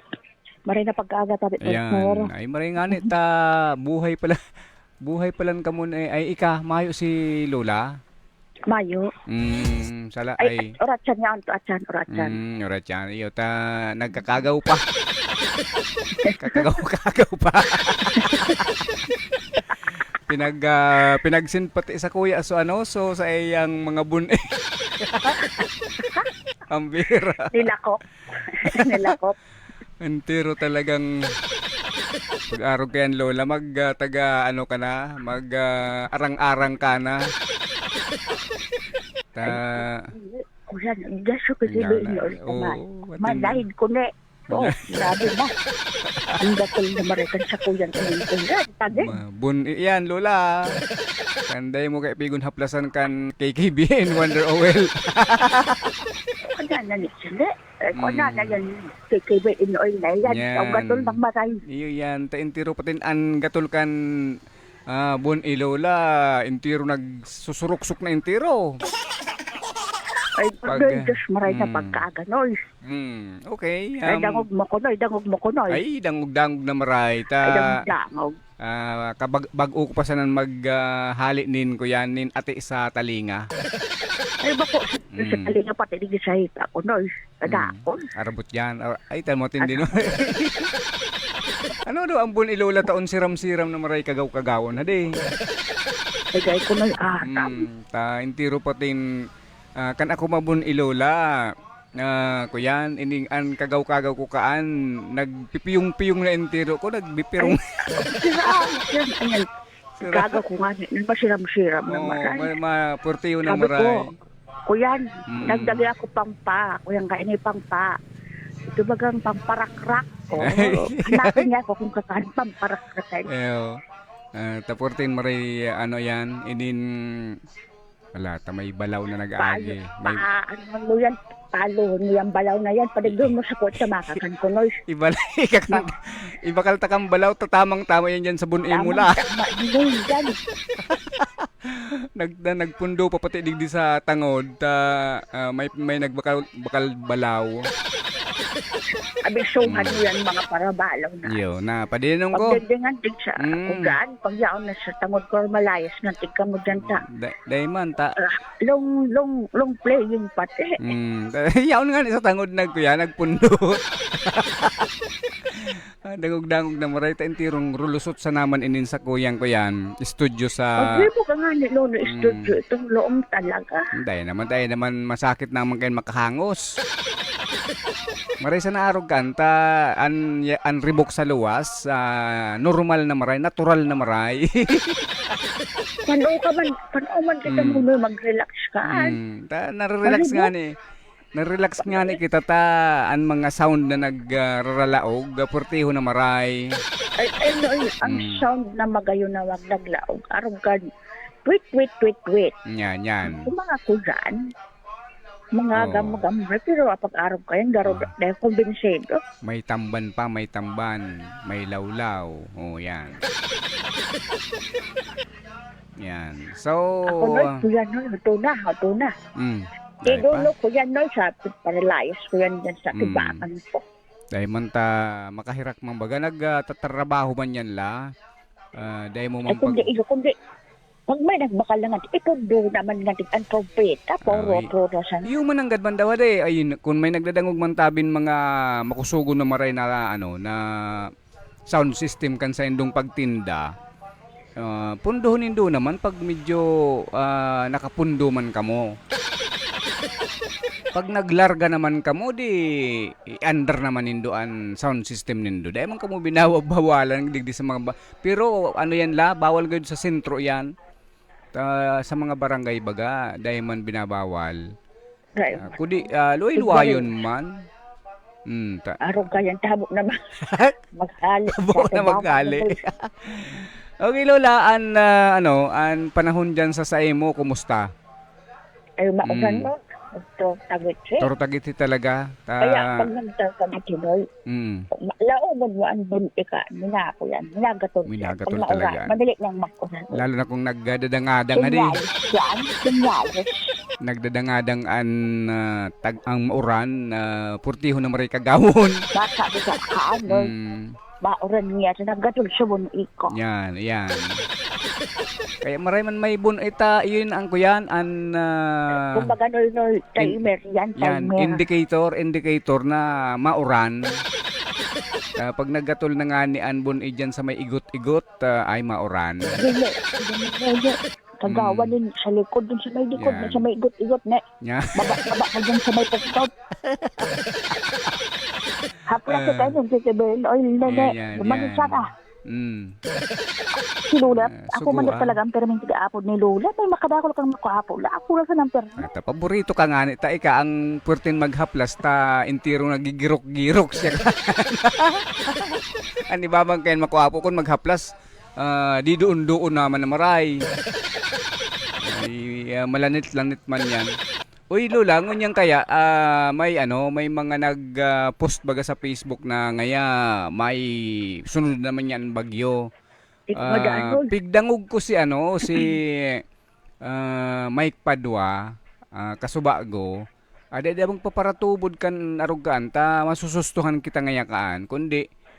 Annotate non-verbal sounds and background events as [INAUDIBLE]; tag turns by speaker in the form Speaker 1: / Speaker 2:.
Speaker 1: Maray na pag-aga tabi partner.
Speaker 2: Ayan. Ay maray nga ni ta [LAUGHS] buhay pala buhay pala ka muna eh. ay ika mayo si Lola.
Speaker 1: Mayo.
Speaker 2: Mm, sala
Speaker 1: Ay,
Speaker 2: ay
Speaker 1: oratsan niya tuatsan, oratsan.
Speaker 2: Mm, ora chan. Iyo ta nagkakagaw pa. [LAUGHS] Kakagaw-kagaw pa. [LAUGHS] Pinag ah, pinagsin pati sa kuya so ano so sa iyang mga bun [LAUGHS] Ang bira.
Speaker 1: Nilakop. [LAUGHS] Nilakop.
Speaker 2: Entero talagang pag-arog kayan lola mag ah, taga ano ka na mag ah, arang-arang ka na. Ta
Speaker 1: Kuya, gaso ko si Lino.
Speaker 2: Oo.
Speaker 1: Malahid ko na. Oo, grabe na. Ang gatol na marikan sa kuyan ko
Speaker 2: Bun, yan, Lola. Kanday mo kay Pigon Haplasan kan KKBN Wonder Oil.
Speaker 1: Kanya na ni sila. Eh,
Speaker 2: Mm.
Speaker 1: kanya na yan. KKB inoy na yan.
Speaker 2: Yan.
Speaker 1: Ang gatol ng maray.
Speaker 2: Iyo yan, ta intiro patin an gatul kan ah, Bun Ilola, intiro nagsusuruksok na intiro.
Speaker 1: Ay,
Speaker 2: Pag-
Speaker 1: pag Diyos maray na
Speaker 2: Mm.
Speaker 1: noy.
Speaker 2: Hmm, okay.
Speaker 1: Ay,
Speaker 2: um,
Speaker 1: dangog mo ko noy. Dangog mo ko noy.
Speaker 2: ay, dangog-dangog na maray.
Speaker 1: Ay,
Speaker 2: Ta,
Speaker 1: dangog dangog.
Speaker 2: ah, kabag bago ko pa sanan maghali nin ko yan nin ate sa talinga.
Speaker 1: Ay, bako. Sa
Speaker 2: Mm.
Speaker 1: kalinga pati di sa hita ko noy. Kadakon.
Speaker 2: Arabot yan. Ar- Ay, tamo tindi no. [LAUGHS] ano do ang bun ilola taon siram-siram na maray kagaw-kagawon hadi.
Speaker 1: Ay, gay ko noy. Ah.
Speaker 2: Mm, ta intiro patin ah, kan ako mabun ilola. Ah, kuyan ining an kagaw-kagaw ko kaan nagpipiyong-piyong na intiro ko nagbipirong.
Speaker 1: Gaga ko nga. Nang masiram-siram na
Speaker 2: Oo,
Speaker 1: maray.
Speaker 2: ma, ma portiyo na
Speaker 1: ko,
Speaker 2: maray.
Speaker 1: kuyan,
Speaker 2: Mm.
Speaker 1: nagdali ako pang pa. Kuyan ka ini pang pa. Ito bagang pamparakrak ko.
Speaker 2: Ay. [LAUGHS]
Speaker 1: Hanapin niya ako kung kakaan pamparakrak.
Speaker 2: Eyo. Ah, ta portin maray ano yan inin wala ta may balaw na nag-agi. May
Speaker 1: Pa, ano mo yan? Palo mo yan, balaw na yan. Paligdo mo sa kotse, makakan ko, Noy.
Speaker 2: Iba [LAUGHS] ikakang ibakal takang balaw ta tamang tama yan dyan sa bun mula.
Speaker 1: Tama, Noy, yan. [LAUGHS]
Speaker 2: nag na, nagpundo pa pati digdi sa tangod ta ah, may may nagbakal bakal balaw.
Speaker 1: Abisuhan mo yan, mga parabalaw na.
Speaker 2: Yo na padinong ko.
Speaker 1: Pagdendingan din sa
Speaker 2: Mm.
Speaker 1: ugan, pag yaon na sa tangod ko malayas, nantig ka mo dyan ta.
Speaker 2: Da- Dayman ta.
Speaker 1: Ah, long, long, long playing pati.
Speaker 2: Mm, [LAUGHS] yaon nga ni sa tangod nag kuya nagpundo. [LAUGHS] Ah, Dangog-dangog na maray ta intirong rulusot sa naman inin sa kuyang ko yan. Studio sa
Speaker 1: Pag mo ka nga ni Lolo
Speaker 2: Mm.
Speaker 1: Studio, itong loom talaga.
Speaker 2: Dahil naman, dahil naman masakit naman kayo makahangos. Maray sa naarog kanta, an, an ribok sa luwas, ah, normal na maray, natural na maray. [LAUGHS]
Speaker 1: Pano ka man, pano man kita
Speaker 2: Mm.
Speaker 1: mo mag-relax ka.
Speaker 2: mm, ta, nare-relax nga ni. Nare-relax nga ni kita ta, an mga sound na nagraralaog, uh, portiho na maray.
Speaker 1: Ay, ay, Noy, ang
Speaker 2: Mm.
Speaker 1: sound na magayon na wag naglaog. Arong ka, tweet, tweet, tweet, tweet.
Speaker 2: Yan, yan.
Speaker 1: Kung mga kugan, mga
Speaker 2: Oo.
Speaker 1: gam-gam, pero apag araw kayo, daro,
Speaker 2: Ah.
Speaker 1: dahil kumbinsido.
Speaker 2: May tamban pa, may tamban, may lawlaw. Oh, yan. Yan. So,
Speaker 1: Ako, Noy, kuya, Noy, ito na, ito na.
Speaker 2: mm, pa.
Speaker 1: Idulo ko yan, Noy, sa paralayas ko yan dyan sa
Speaker 2: Mm.
Speaker 1: tibakan ko.
Speaker 2: Dahil man ta makahirak man baga nagtatrabaho man yan la. Ah, dahil mo
Speaker 1: Ay,
Speaker 2: man
Speaker 1: kundi,
Speaker 2: pag
Speaker 1: ilo, kundi, pag may nagbakal na nga, ito do naman nga ang trompeta, poro,
Speaker 2: Ay.
Speaker 1: poro, san.
Speaker 2: Iyo man ang gadman daw de ay kung may nagdadangog man tabin mga makusugo na maray na ano na sound system kan sa indong pagtinda. ah, pundohon indo naman pag medyo ah, nakapundo man kamo. Pag naglarga naman kamo di under naman nindo an sound system nindo. Dahil man kamo binawabawalan digdi sa mga ba- pero ano yan la bawal gayud sa sentro yan. Ta- sa mga barangay baga dahil man binabawal.
Speaker 1: Right.
Speaker 2: Uh, kudi uh, luwayon man. Mm, ta
Speaker 1: Araw kayan, tabo naman. Maghali.
Speaker 2: Tabo na [LAUGHS] maghali. [LAUGHS] okay Lola, an ah, ano, an panahon diyan sa sae mo kumusta?
Speaker 1: Ay, maugan
Speaker 2: Mm.
Speaker 1: mo. Ito, tagit siya.
Speaker 2: Toro tagiti talaga. Ta,
Speaker 1: Kaya pag nagdal ka na Pinoy,
Speaker 2: mm,
Speaker 1: laungan mo ang bunti ka, minako yan, minagatol yan.
Speaker 2: Minagatol
Speaker 1: maura,
Speaker 2: talaga.
Speaker 1: Madali lang makunan.
Speaker 2: lalo na kung nagdadadangadang.
Speaker 1: Sinyalis yan, sinyalis.
Speaker 2: Nagdadangadang an ah, tag ang mauran na purtiho na maray kagawon. [LAUGHS]
Speaker 1: Baka di ka kaano,
Speaker 2: Mm,
Speaker 1: mauran niya, sinagatol siya mo iko.
Speaker 2: yan, yan. [LAUGHS] Kaya maray man may bun ita yun ang kuyan an ah,
Speaker 1: Kumbaga noy noy, timer yan,
Speaker 2: yan
Speaker 1: timer.
Speaker 2: indicator indicator na mauran. [LAUGHS] Ah, pag naggatol na nga ni Anbon idyan sa may igot-igot ah, ay mauran.
Speaker 1: Kagawa
Speaker 2: Mm.
Speaker 1: din sa likod, dun sa may likod, na sa may igot-igot na.
Speaker 2: Nya.
Speaker 1: Baba, baba ka dyan sa may pagkot. [LAUGHS] Hapla ka tayo sa Oil na na.
Speaker 2: Yan, Mm.
Speaker 1: Si Lula,
Speaker 2: Ah,
Speaker 1: ako man talaga ang perming tiga-apod ni Lula. May makadakol kang makuapod. Ako lang sa ng perming.
Speaker 2: Ata paborito ka nga ni ta ika ang puwerten maghaplas ta intiro nagigirok-girok siya. [LAUGHS] Ani babang kayan makuapo kun maghaplas ah, di doon-doon naman na maray. Ay, ah, malanit-lanit man yan. Uy Lola, ngunyan kaya ah, may ano, may mga nag-post baga sa Facebook na ngaya may sunod naman yan bagyo.
Speaker 1: Ito
Speaker 2: Ah, pigdangog ko si ano si [CLEARS THROAT] ah, Mike Padua ah, kasubago ada da bang paparatubod kan arugan ta masusustuhan kita ngayakaan kundi